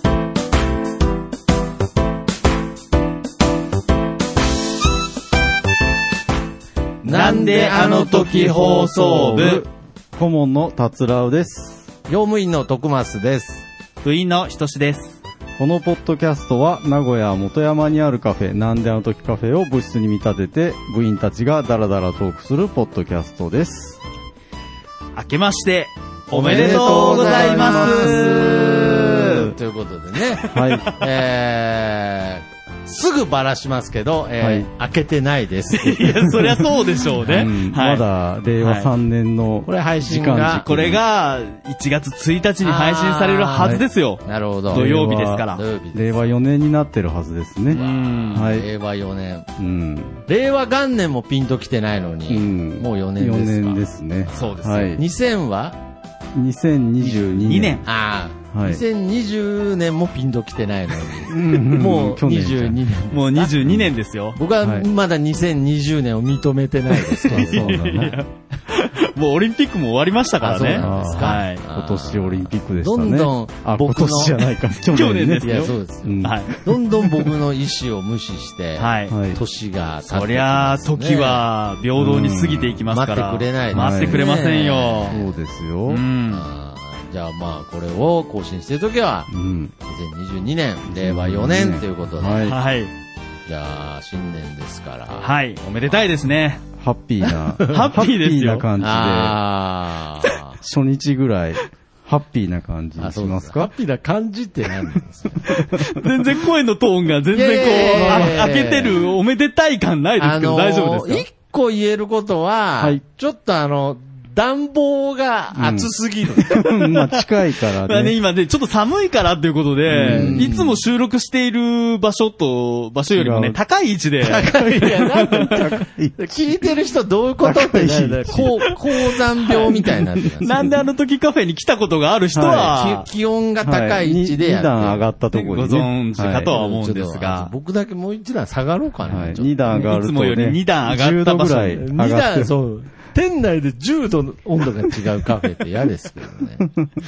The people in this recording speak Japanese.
なんであの時放送部、顧問の達郎です。業務員の徳増です。部員のひとしです。このポッドキャストは名古屋元山にあるカフェ、なんであの時カフェを部室に見立てて、部員たちがダラダラトークするポッドキャストです。明けまして、おめでとうございます。ということでね、はい。えー、すぐばらしますけど、えー開けてないです。いや、そりゃそうでしょうね。うんはい。まだ令和3年のこれ配時信間がこれが、1月1日に配信されるはずですよ。なるほど。土曜日ですから土。曜日で令和4年になってるはずですね。うんはい。令和4年。うん。令和元年もピンときてないのうに、んもう4年ですか。 4年ですね。そうですねはい。 2000は2022 2年。年。ああ、はい2020年もピンときてないのに。うんもう去年じゃ22ん年。もう22年ですよ。僕ははいまだ2020年を認めてないですけど。そうだね。もうオリンピックも終わりましたか らあそうね。なんですか。はい今年オリンピックでしたどね。んどんあ、今僕の年じゃないか。去年ね。去年ですいや、そうですうよ。ん。はい。どんどん僕の意思を無視して、 はい。は年が経っい。てきますねそりゃあ、時は平等に過ぎていきますかうんら。待ってくれないですね待ってくれませんよ。そうですよ。う。うんあーじゃあまあ、これを更新してるときは、ん。 2022年、令和4年ということで、はい。はい。じゃあ、新年ですから。はい。おめでたいですね。ハッピーな、ハッピーですハッピーなよ感あーじで、初日ぐらい、ハッピーな感じにあ、しそうまですすか。ハッかピーな感じって何なんですか全然声のトーンが全然こいやいやいやいやう、あ開けてるおめでたい感 ないですけど、大丈夫ですか一個言えることは、はいちょっとあの、暖房が熱すぎる。 まあ近いからまあね、ね。今ね、ちょっと寒いからっていうことで、うんいつも収録している場所と、場所よりも違ね、う高い位置いで、や、なんか い聞いてる人どういうことってなるね。高、高山病みたいになってます。 なんであの時カフェに来たことがある人はは、気気温が高い位置ではやってる。二段上がったところにね。ご存知かとは思うんですちょっとが僕だけもう一段下がろうかはな。い。ちょっ2段上がると、ね。いつもより二段上がった場所10と度ぐらい上がって。そう。店内で10度の温度が違うカフェって嫌ですけど ね。